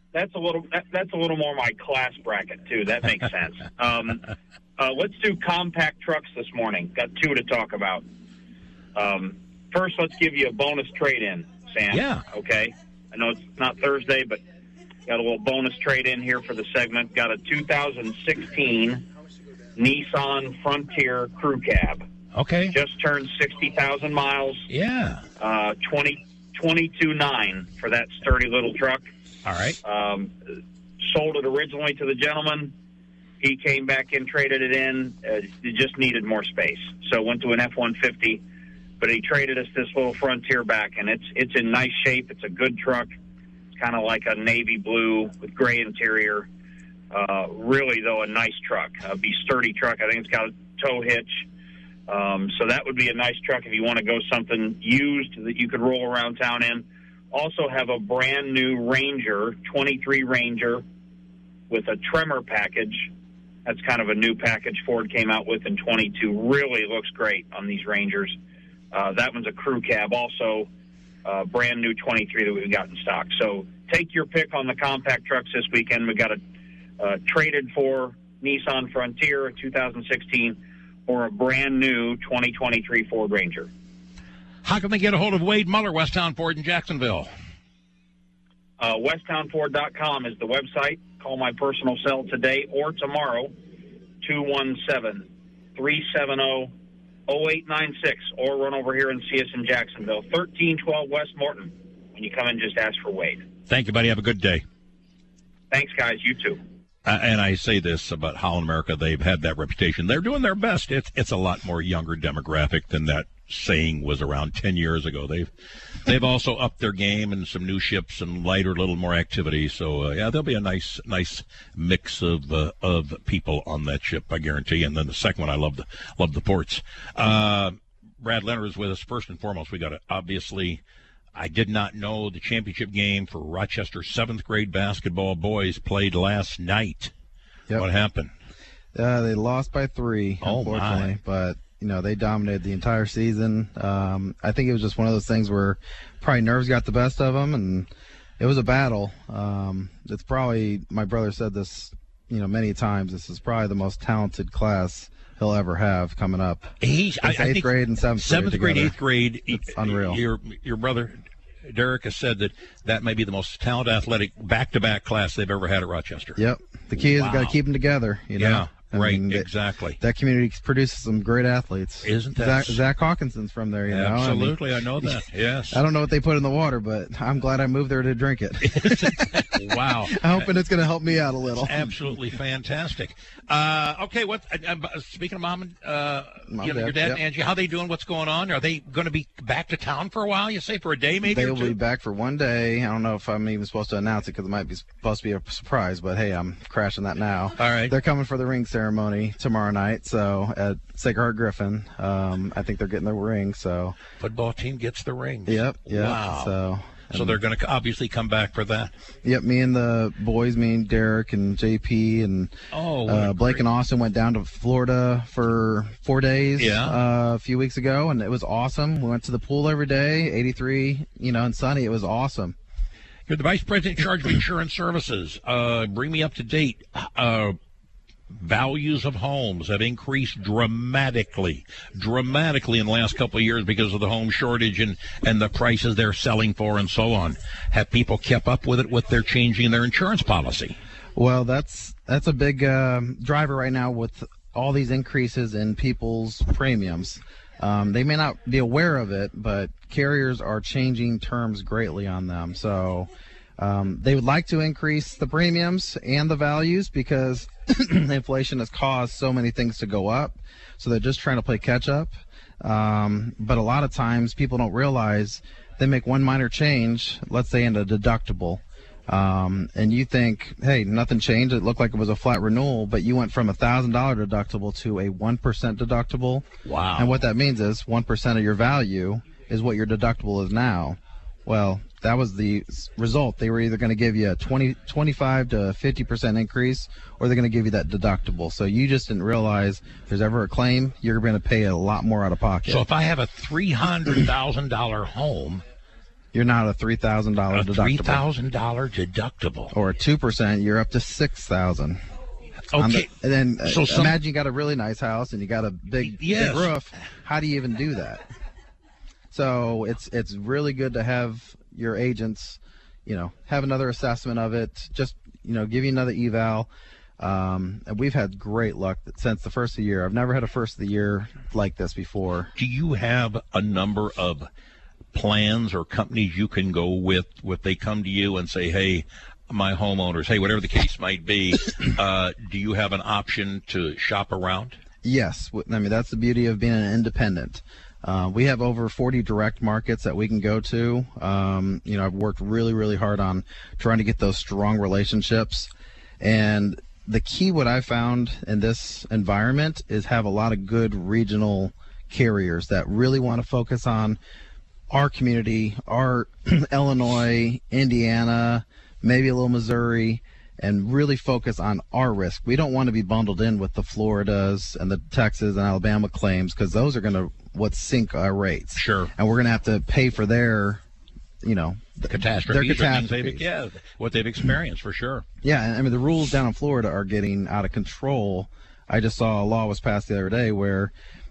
That's a little. That, that's a little more my class bracket too. That makes sense. Um, uh, let's do compact trucks this morning. Got two to talk about. Um, first, let's give you a bonus trade in, Sam. Yeah. Okay. I know it's not Thursday, but got a little bonus trade in here for the segment. Got a 2016 Nissan Frontier Crew Cab. Okay. Just turned 60,000 miles. Yeah. Uh, 20, 22.9 for that sturdy little truck. All right. Um, sold it originally to the gentleman. He came back in, traded it in. Uh, it just needed more space, so went to an F one fifty. But he traded us this little Frontier back, and it's it's in nice shape. It's a good truck. It's kind of like a navy blue with gray interior. Uh, really, though, a nice truck. A be sturdy truck. I think it's got a tow hitch. Um, so that would be a nice truck if you want to go something used that you could roll around town in. Also have a brand new Ranger, 23 Ranger, with a Tremor package. That's kind of a new package Ford came out with in 22. Really looks great on these Rangers. Uh, that one's a crew cab, also uh, brand new 23 that we've got in stock. So take your pick on the compact trucks this weekend. We've got a uh, traded for Nissan Frontier 2016 or a brand new 2023 Ford Ranger. How can they get a hold of Wade Muller, Westtown Ford in Jacksonville? Uh, WesttownFord.com is the website. Call my personal cell today or tomorrow, 217 370 0896, or run over here and see us in Jacksonville, 1312 West Morton. When you come in, just ask for Wade. Thank you, buddy. Have a good day. Thanks, guys. You too. Uh, and I say this about Holland America; they've had that reputation. They're doing their best. It's it's a lot more younger demographic than that saying was around ten years ago. They've they've also upped their game and some new ships and lighter, little more activity. So uh, yeah, there'll be a nice nice mix of uh, of people on that ship, I guarantee. And then the second one, I love the love the ports. Uh, Brad Leonard is with us. First and foremost, we got to obviously. I did not know the championship game for Rochester seventh grade basketball boys played last night. Yep. What happened? Uh, they lost by three, Oh, unfortunately, my. but you know they dominated the entire season. Um, I think it was just one of those things where probably nerves got the best of them, and it was a battle. Um, it's probably my brother said this, you know, many times. This is probably the most talented class he'll ever have coming up. He's I, I eighth think grade and seventh, seventh grade, together. eighth grade. It's unreal. Your your brother Derek has said that that may be the most talented athletic back to back class they've ever had at Rochester. Yep. The key is got to keep them together. You know. Yeah, I right, mean, exactly. That community produces some great athletes. Isn't that- Zach, Zach Hawkinson's from there? You know. I mean, Absolutely, I know that. Yes. I don't know what they put in the water, but I'm glad I moved there to drink it. wow. I'm hoping it's going to help me out a little. Absolutely fantastic. Uh, okay, what? Uh, uh, speaking of mom and uh, Mom, you know, your Dad, dad yep. and Angie, how they doing? What's going on? Are they going to be back to town for a while? You say for a day, maybe? They'll be back for one day. I don't know if I'm even supposed to announce it because it might be supposed to be a surprise, but hey, I'm crashing that now. All right. They're coming for the ring ceremony tomorrow night, so at Sacred Heart Griffin. Um, I think they're getting their ring, so. Football team gets the ring. Yep, yep. Wow. So. So they're going to obviously come back for that. Yep, me and the boys, me and Derek and JP and Oh, uh, Blake and Austin went down to Florida for four days Yeah. uh, a few weeks ago, and it was awesome. We went to the pool every day, 83, you know, and sunny. It was awesome. You're the vice president in charge of insurance services. Uh, bring me up to date. Uh, values of homes have increased dramatically, dramatically in the last couple of years because of the home shortage and, and the prices they're selling for and so on. Have people kept up with it with their changing their insurance policy? Well, that's that's a big um, driver right now with all these increases in people's premiums. Um, they may not be aware of it, but carriers are changing terms greatly on them. So um, they would like to increase the premiums and the values because inflation has caused so many things to go up. So they're just trying to play catch up. Um, but a lot of times people don't realize they make one minor change, let's say in a deductible, um, and you think, hey, nothing changed. It looked like it was a flat renewal, but you went from a thousand dollar deductible to a one percent deductible. Wow. And what that means is one percent of your value is what your deductible is now. Well, that was the result. They were either going to give you a 20, 25 to 50% increase or they're going to give you that deductible. So you just didn't realize if there's ever a claim, you're going to pay a lot more out of pocket. So if I have a three hundred thousand dollar home, you're not a $3,000 a deductible. three thousand dollar deductible. Or a 2%, you're up to 6000 On Okay. the- and then uh, So some- imagine you got a really nice house and you got a big, Yes. big roof. How do you even do that? So it's it's really good to have your agents, you know, have another assessment of it. Just you know, give you another eval. Um, and we've had great luck since the first of the year. I've never had a first of the year like this before. Do you have a number of plans or companies you can go with if they come to you and say, hey, my homeowners, hey, whatever the case might be, uh, do you have an option to shop around? Yes, I mean that's the beauty of being an independent. Uh, we have over 40 direct markets that we can go to. Um, you know, I've worked really, really hard on trying to get those strong relationships. And the key, what I found in this environment, is have a lot of good regional carriers that really want to focus on our community, our Illinois, Indiana, maybe a little Missouri, and really focus on our risk. We don't want to be bundled in with the Floridas and the Texas and Alabama claims because those are going to what sink our rates. Sure. And we're going to have to pay for their, you know, the catastrophes, their catastrophes. they've- yeah, what they've experienced for sure. Yeah, I mean the rules down in Florida are getting out of control. I just saw a law was passed the other day where